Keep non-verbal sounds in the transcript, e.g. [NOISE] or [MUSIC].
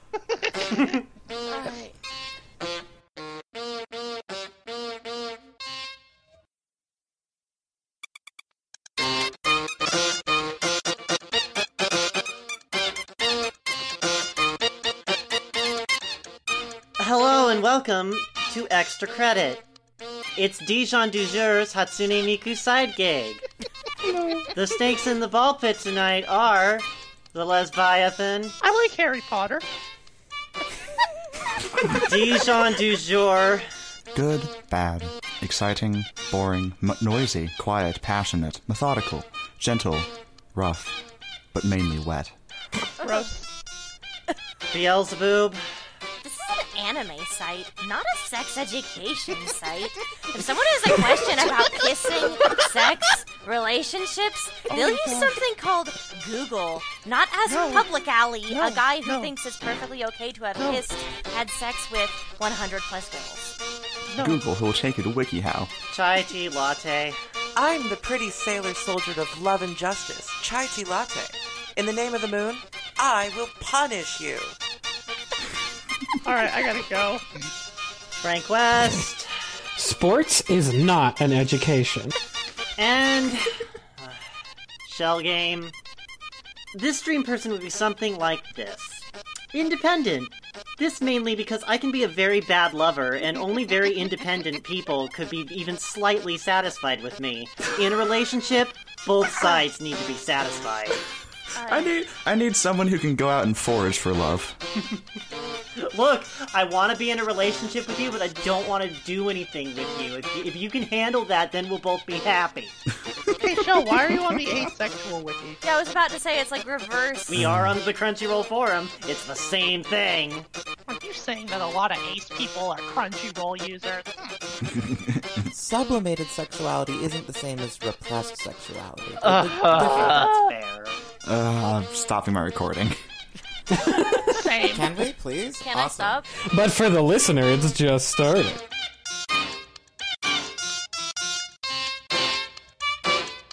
All right. Hello and welcome to Extra Credit. It's Dijon Dujour's Hatsune Miku side gig. the snakes in the ball pit tonight are the Lesbiathan, I like Harry Potter. Dijon Dujour, Good, bad, exciting, boring, m- noisy, quiet, passionate, methodical, gentle, rough, but mainly wet. Gross. Beelzebub, This is an anime site, not a sex education site. If someone has a question about kissing, sex, relationships, they'll use something called Google. Not as Oh No. public alley, a No, guy who no. thinks it's perfectly okay to have No. kissed, had sex with 100 plus girls. No. Google, who will take you to WikiHow. chai tea latte, I'm the pretty sailor soldier of love and justice, chai tea latte. In the name of the moon, I will punish you. All right, I gotta go. Frank West, Sports is not an education. and uh, Shell Game. This dream person would be something like this. Independent. This mainly because I can be a very bad lover, and only very independent people could be even slightly satisfied with me. In a relationship, both sides need to be satisfied. I need, I need someone who can go out and forage for love. Look, I want to be in a relationship with you, but I don't want to do anything with you. If, you. if you can handle that, then we'll both be happy. Hey, Shell, why are you on the asexual wiki? Yeah, I was about to say it's like reverse. We are on the Crunchyroll forum. It's the same thing. Aren't you saying that a lot of ace people are Crunchyroll users? Sublimated sexuality isn't the same as repressed sexuality. That's fair. Uh, I'm stopping my recording. Same. Can we please? Can Awesome. I stop? [LAUGHS] But for the listener, it's just starting.